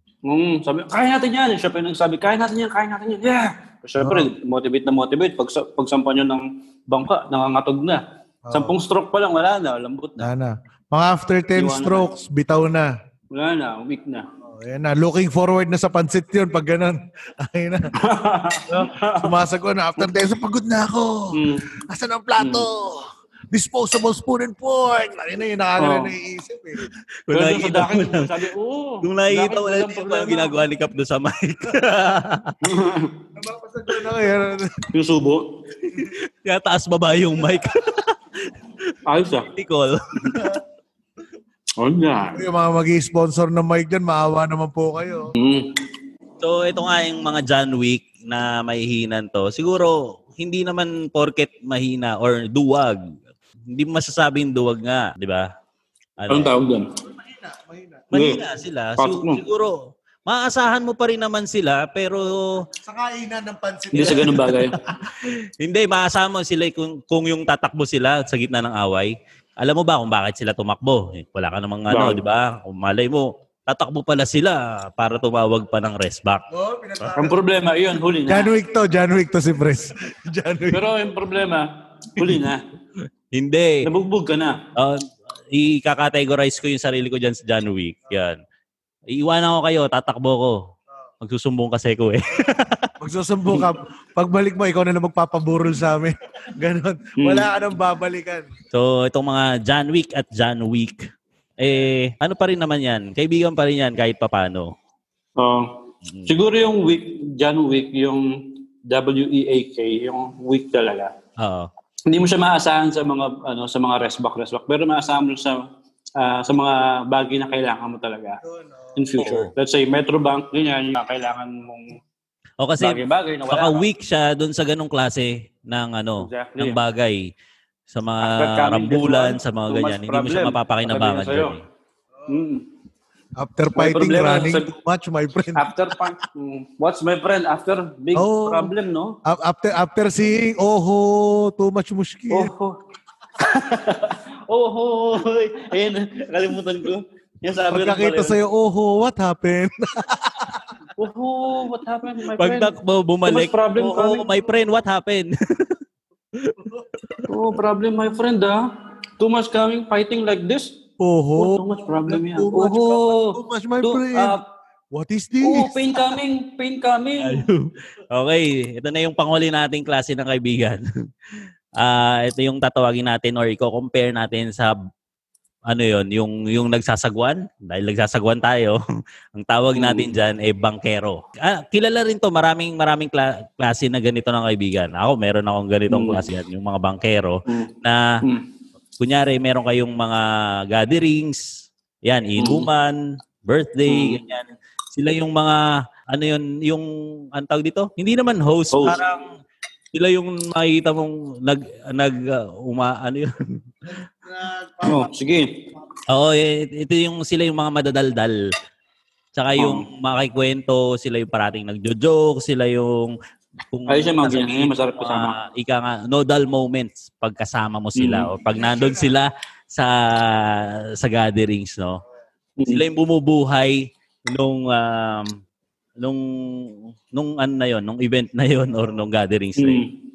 Mm, sabi, kaya natin yan. Siya pa yung nagsabi, kaya natin yan, kaya natin yan. Yeah! Siyempre, Ah. motivate na motivate. Pag, sa- pag sampa nyo ng bangka, nangangatog na. Oo. Ah. Sampung stroke pa lang, wala na, lambot na. Wala na. Mga after 10 Iwanan. strokes, bitaw na. Wala na, weak na. Ayan na, looking forward na sa pansit yun pag ganun. Ayan na. Sumasagot na. After 10, pagod na ako. Mm. Asan ang plato? Disposable spoon and fork. Ayun na yun, nakagano Oh. naiisip eh. Kung Pero doon nakikita sa mo akin, lang. sabi, oo. Kung nakikita mo lang walang yung mga problema. ginagawa ni Cap doon sa mic. Nababasagot na yun. Yung subo. Kaya taas baba yung mic. Ayos ah. Nicole. Oh, na. Yung mga mag sponsor ng mic dyan, maawa naman po kayo. Mm. So ito nga yung mga John Wick na mahihinan to. Siguro hindi naman porket mahina or duwag. Hindi mo masasabing duwag nga, di ba? Anong Ano? tawag doon? Mahina sila. Pasok mo. So, siguro maaasahan mo pa rin naman sila pero Sa kainan ng pansit. Hindi sa ganun bagay. hindi maasama mo sila kung, kung yung tatakbo sila sa gitna ng away. Alam mo ba kung bakit sila tumakbo? Eh, Wala ka namang ano, Bakit? di ba? Kung malay mo, tatakbo pala sila para tumawag pa ng rest back. Oh, pinatawag. Ang problema, iyon, huli na. John Wick to, John Wick to si Pres. John Wick. Pero yung problema, huli na. Hindi. Nabugbog ka na. Uh, i-categorize ko yung sarili ko dyan sa John Wick. Yan. Iiwanan ko kayo, tatakbo ko. Magsusumbong kasi ko eh. Magsusumbo ka. Pagbalik mo, ikaw na lang magpapaburol sa amin. Ganon. Wala ka nang babalikan. So, itong mga John Wick at John Wick. Eh, ano pa rin naman yan? Kaibigan pa rin yan kahit papano. Oo. Oh. Siguro yung week, John Wick, yung W-E-A-K, yung week talaga. Oo. Hindi mo siya maasahan sa mga ano sa mga rest back, rest back. Pero maasahan mo sa ah, sa mga bagay na kailangan mo talaga in future. Let's say Metro Bank, ganyan, yung kailangan mong O kasi, bagay-bagay na wala. baka ka. weak siya doon sa ganong klase ng ano, Exactly. ng bagay. Sa After mga coming ah, rambulan, this one, sa mga too ganyan. much Hindi mo siya problem. mapapakinabangan Sasabihin sa'yo. dyan. eh. Mm. After May fighting, problema running sa- too much, my friend. After punk, what's my friend? After big Oh. problem, no? A- After after seeing, oho, too much mushki. Oh, ho. oh, ho. Ayun, kalimutan ko. Yan sabi rin pala Pagkakita yun. sa'yo, oho, what happened? Oh, ho, what happened, my friend? Pagtakbo, Too much bumalik. Oh, problem, Oo, coming. my friend, what happened? Oh, problem, my friend, ah. Too much coming, fighting like this. Oh, too Oho, much problem yan. Too much oh, problem, too much, my Too- friend. ah, what is oh, this? pain coming, pain coming. okay, ito na yung panghuli nating klase ng kaibigan. Ah, ito yung tatawagin natin or i-compare natin sa ano yon yung yung nagsasagwan dahil nagsasagwan tayo ang tawag natin diyan ay bangkero ah, kilala rin to maraming maraming kla- klase na ganito ng kaibigan ako meron akong ganitong Mm. klase yan, yung mga bangkero Mm. na Mm. kunyari meron kayong mga gatherings yan inuman Mm. birthday ganyan sila yung mga ano yun yung ang tawag dito hindi naman host, Host. parang sila yung makikita mong nag nag uh, uma ano yun Oh, sige. Oo, eh, ito yung sila yung mga madadaldal. Tsaka yung makikwento, sila yung parating nagjo-joke, sila yung kung Ayos yung mga ganyan, sasabihin yun, masarap mo, kasama. ah, ika nga, no dull moments pag kasama mo sila o pag nandun sila sa sa gatherings, no? Mm. Sila yung bumubuhay nung um, nung nung ano na yon, nung event na yon or nung gatherings na yun. Mm.